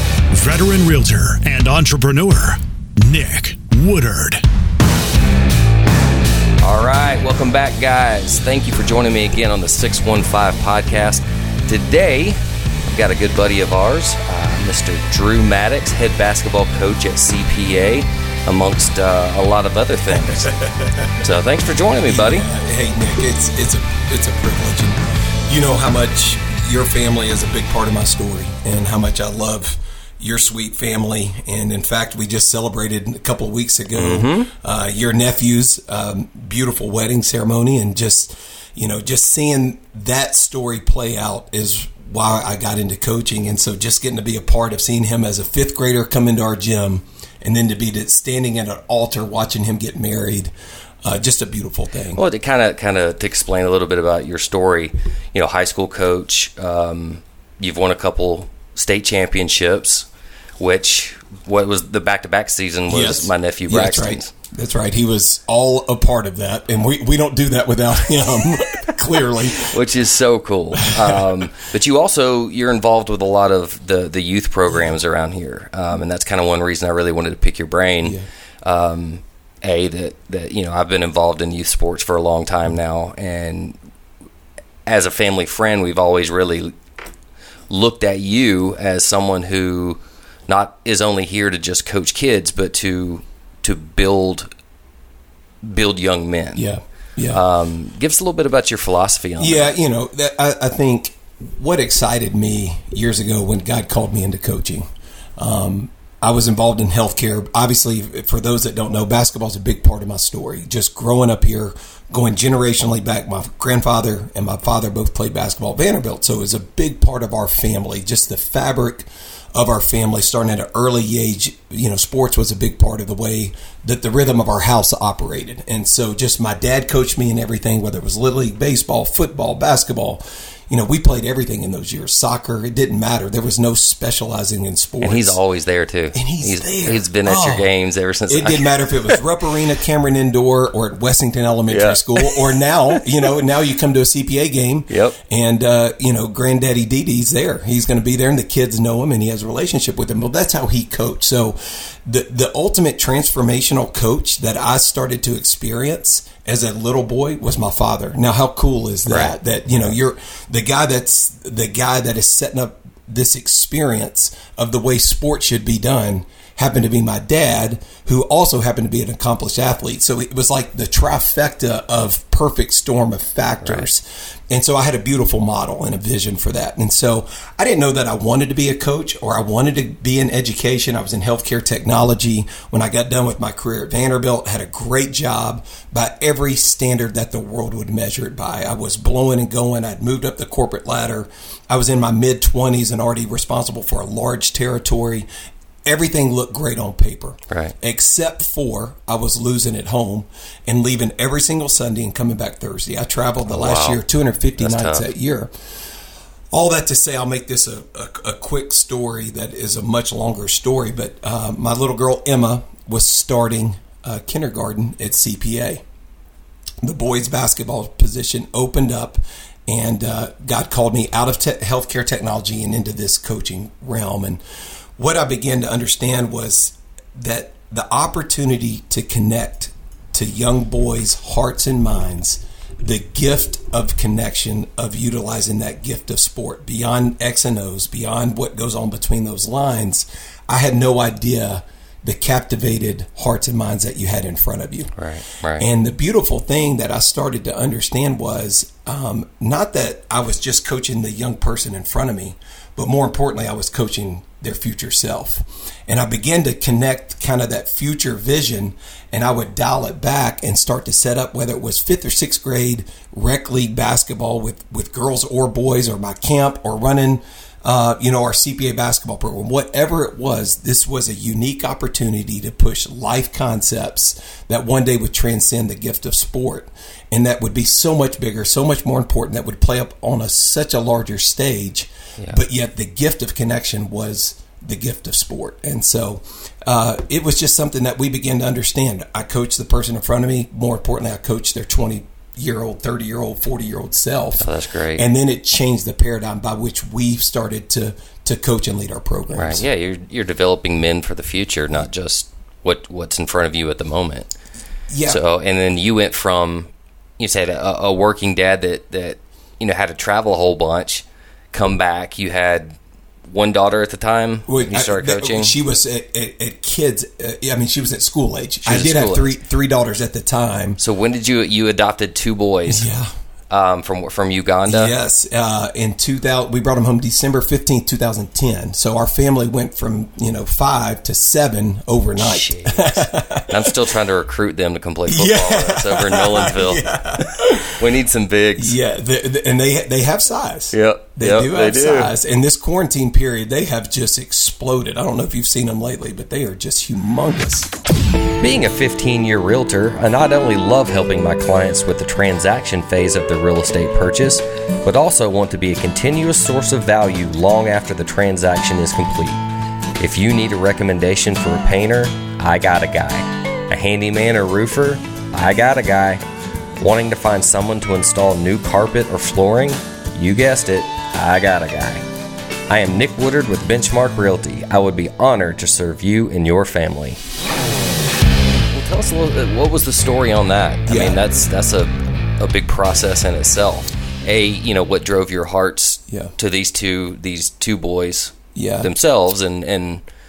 veteran realtor and entrepreneur, Nick Woodard. All right, welcome back, guys. Thank you for joining me again on the 615 Podcast. Today, I've got a good buddy of ours, uh, Mr. Drew Maddux, head basketball coach at CPA, amongst uh, a lot of other things. so thanks for joining me, buddy. Hey, Nick, it's it's a it's a privilege, and you know how much your family is a big part of my story, and how much I love your sweet family. And in fact, we just celebrated a couple of weeks ago Mm-hmm. uh, your nephew's um, beautiful wedding ceremony, and just you know, just seeing that story play out is why I got into coaching. And so, just getting to be a part of seeing him as a fifth grader come into our gym, and then to be standing at an altar watching him get married. Uh, just a beautiful thing. Well, to kind of kind of to explain a little bit about your story, you know, high school coach, um, you've won a couple state championships, which what was the back to back season was my nephew Yeah, that's right. That's right. He was all a part of that, and we, we don't do that without him. clearly, which is so cool. Um, but you also you're involved with a lot of the the youth programs around here, um, and that's kind of one reason I really wanted to pick your brain. Yeah. Um, a that that you know I've been involved in youth sports for a long time now, and as a family friend, we've always really looked at you as someone who not is only here to just coach kids, but to to build build young men. yeah, yeah. Um, give us a little bit about your philosophy on that. Yeah, you know, that, I, I think what excited me years ago when God called me into coaching, um, I was involved in healthcare. Obviously, for those that don't know, basketball is a big part of my story. Just growing up here, going generationally back, my grandfather and my father both played basketball at Vanderbilt, so it was a big part of our family. Just the fabric of our family, starting at an early age, you know, sports was a big part of the way that the rhythm of our house operated. And so, just my dad coached me in everything, whether it was little league baseball, football, basketball. You know, we played everything in those years. Soccer, it didn't matter. There was no specializing in sports. And he's always there too. And he's there. He's been at your Oh. games ever since. It didn't matter if it was Rupp Arena, Cameron Indoor, or at Wessington Elementary Yeah. School, or now, you know, now you come to a CPA game. Yep. And, uh, you know, Granddaddy Dee Dee's there. He's going to be there, and the kids know him, and he has a relationship with them. Well, that's how he coached. So, the, the ultimate transformational coach that I started to experience as a little boy was my father. Now, how cool is that? Right. That, you know, you're the guy that's the guy that is setting up this experience of the way sports should be done happened to be my dad, who also happened to be an accomplished athlete. So it was like the trifecta of perfect storm of factors. And so I had a beautiful model and a vision for that. And so I didn't know that I wanted to be a coach or I wanted to be in education. I was in healthcare technology. When I got done with my career at Vanderbilt, had a great job by every standard that the world would measure it by. I was blowing and going. I'd moved up the corporate ladder. I was in my mid 20s and already responsible for a large territory everything looked great on paper. Right. Except for I was losing at home and leaving every single Sunday and coming back Thursday. I traveled the last Wow. year 250 That's nights tough. that year. All that to say, I'll make this a, a, a quick story that is a much longer story. But uh, my little girl Emma was starting uh, kindergarten at CPA the boys basketball position opened up and uh, God called me out of te- healthcare technology and into this coaching realm. And what I began to understand was that the opportunity to connect to young boys' hearts and minds, the gift of connection, of utilizing that gift of sport beyond X and O's, beyond what goes on between those lines, I had no idea the captivated hearts and minds that you had in front of you. Right, right. And the beautiful thing that I started to understand was um, not that I was just coaching the young person in front of me, but more importantly, I was coaching their future self. And I began to connect kind of that future vision, and I would dial it back and start to set up whether it was fifth or sixth grade rec league basketball with, with girls or boys, or my camp, or running uh, you know, our CPA basketball program, whatever it was, this was a unique opportunity to push life concepts that one day would transcend the gift of sport and that would be so much bigger, so much more important, that would play up on a such a larger stage. But yet the gift of connection was the gift of sport. And so uh, it was just something that we began to understand. I coached the person in front of me. More importantly, I coached their 20 year old, 30 year old, 40 year old self. Oh, that's great. And then it changed the paradigm by which we started to to coach and lead our programs. Right. Yeah, you're you're developing men for the future, not just what what's in front of you at the moment. Yeah. So, and then you went from you said a, a working dad that that you know had to travel a whole bunch, come back. You had one daughter at the time. Wait, you started I- coaching. She was at, at, at kids. Uh, I mean, she was at school age. I did have three age. three daughters at the time. so when did you you adopted two boys Yeah. Um, from from Uganda? Yes, uh, in 2000, we brought them home December 15th, 2010. So our family went from, you know, five to seven overnight. I'm still trying to recruit them to come play football. Yeah. That's over in Nolensville. We need some bigs. Yeah, the, the- and they they have size. Yep, They yep, do they have do. size. And this quarantine period, they have just exploded. I don't know if you've seen them lately, but they are just humongous. Being a 15 year realtor, I not only love helping my clients with the transaction phase of their real estate purchase, but also want to be a continuous source of value long after the transaction is complete. If you need a recommendation for a painter, I got a guy. A handyman or roofer, I got a guy. Wanting to find someone to install new carpet or flooring? You guessed it, I got a guy. I am Nick Woodard with Benchmark Realty. I would be honored to serve you and your family. Well, tell us a little bit. What was the story on that? I Yeah. mean, that's that's a a big process in itself. A, you know, what drove your hearts Yeah. to these two these two boys Yeah. themselves, and and